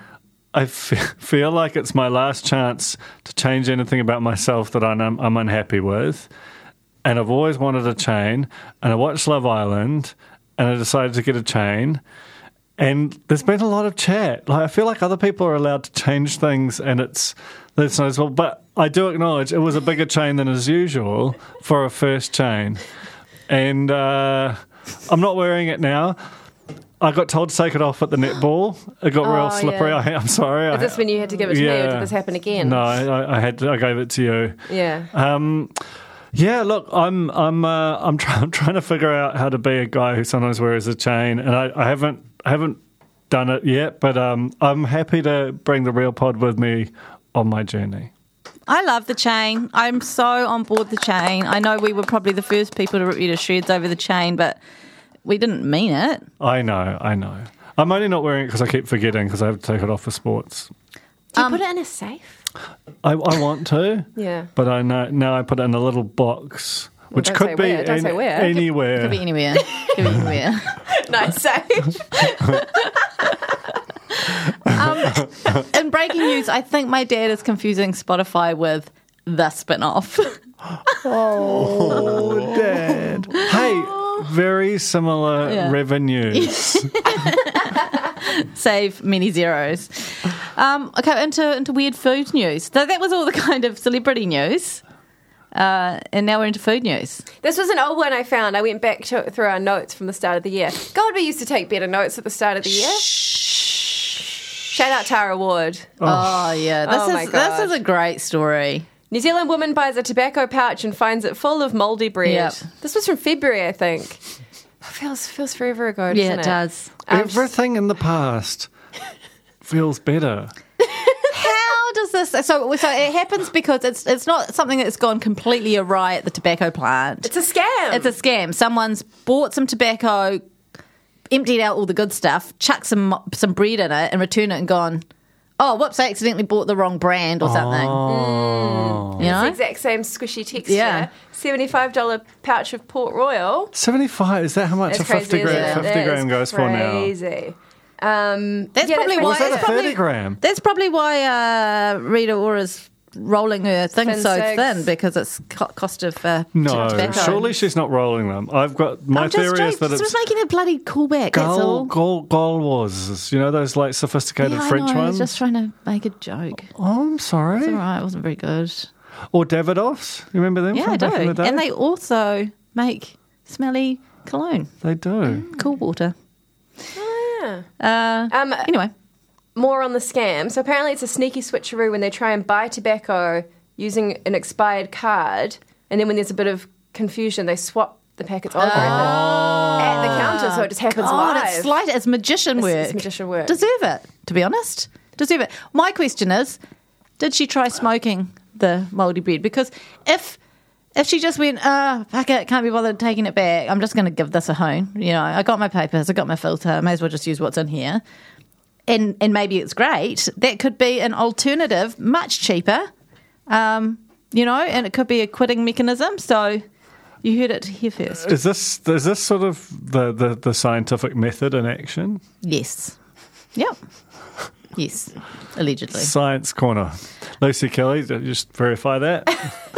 I f- feel like it's my last chance to change anything about myself that I'm, I'm unhappy with. And I've always wanted a chain. And I watched Love Island and I decided to get a chain. And there's been a lot of chat. Like I feel like other people are allowed to change things, and it's that's noticeable. But I do acknowledge it was a bigger chain than is usual for a first chain, and uh, I'm not wearing it now. I got told to take it off at the netball. It got Oh, real slippery. yeah. I, I'm sorry. Is this when you had to give it to me, or did this happen again? No, I, I- I had. To, I gave it to you. Yeah. Um, yeah, look, I'm I'm uh, I'm, try- I'm trying to figure out how to be a guy who sometimes wears a chain, and I, I haven't I haven't done it yet, but um, I'm happy to bring the real pod with me on my journey. I love the chain. I'm so on board the chain. I know we were probably the first people to rip you to shreds over the chain, but we didn't mean it. I know, I know. I'm only not wearing it because I keep forgetting because I have to take it off for sports. Do you put it in a safe? I, I want to, Yeah. but I know now I put it in a little box, which don't say could be where, don't an- say where. anywhere. Could be anywhere. Could be anywhere. No safe. In breaking news, I think my dad is confusing Spotify with the spin off. Oh, Dad. Hey, very similar Yeah. revenues. Save many zeros. Um, okay, into into weird food news. So that was all the kind of celebrity news. Uh, and now we're into food news. This was an old one I found. I went back to, through our notes from the start of the year. God, we used to take better notes at the start of the year. Shout out Tara Ward. Oh, yeah, this Oh, my is this God. is a great story. New Zealand woman buys a tobacco pouch and finds it full of mouldy bread. Yep. This was from February, I think. Feels feels forever ago. Yeah, doesn't Um, it does. I'm just- Everything in the past feels better. How does this? So, so it happens because it's it's not something that's gone completely awry at the tobacco plant. It's a scam. It's a scam. Someone's bought some tobacco, emptied out all the good stuff, chucked some some bread in it, and returned it and gone. Oh, whoops! I accidentally bought the wrong brand or something. Oh. Mm. You know, exact same squishy texture. Yeah. Seventy-five dollar pouch of Port Royal. 75, is that how much It's a 50 crazy. gram, isn't it? 50 That gram is goes for now? Crazy. Um, That's yeah, probably pretty why- Was Well, that a it's 30 probably- gram? that's probably why uh, Rita Ora's rolling her thing Thin so six. thin because it's co- cost of uh, No, tobacco. surely she's not rolling them. I've got my I'm just, theory joking. is that just it's making a bloody callback. That's Gauloises, all. you know those like sophisticated Yeah, I French know, I was ones. just trying to make a joke. Oh, I'm sorry. All right, it wasn't very good. Or Davidoffs, you remember them? Yeah, from I do. Back in the day? And they also make smelly cologne, they do. cool water. Yeah. Uh, Um, anyway, more on the scam. So apparently, it's a sneaky switcheroo when they try and buy tobacco using an expired card, and then when there's a bit of confusion, they swap the packets over at the counter, so it just happens Oh. God, live. it's Oh, slight as magician It's- work. it's magician work. Deserve it, to be honest. Deserve it. My question is, did she try smoking the mouldy bread? Because if if she just went, ah, fuck it, can't be bothered taking it back. I'm just going to give this a hone. You know, I got my papers, I got my filter. I may as well just use what's in here. And and maybe it's great. That could be an alternative, much cheaper. Um, you know, and it could be a quitting mechanism. So you heard it here first. Is this is this sort of the, the, the scientific method in action? Yes. Yep. Yes. Allegedly. Science corner. Lucy Kelly, just verify that.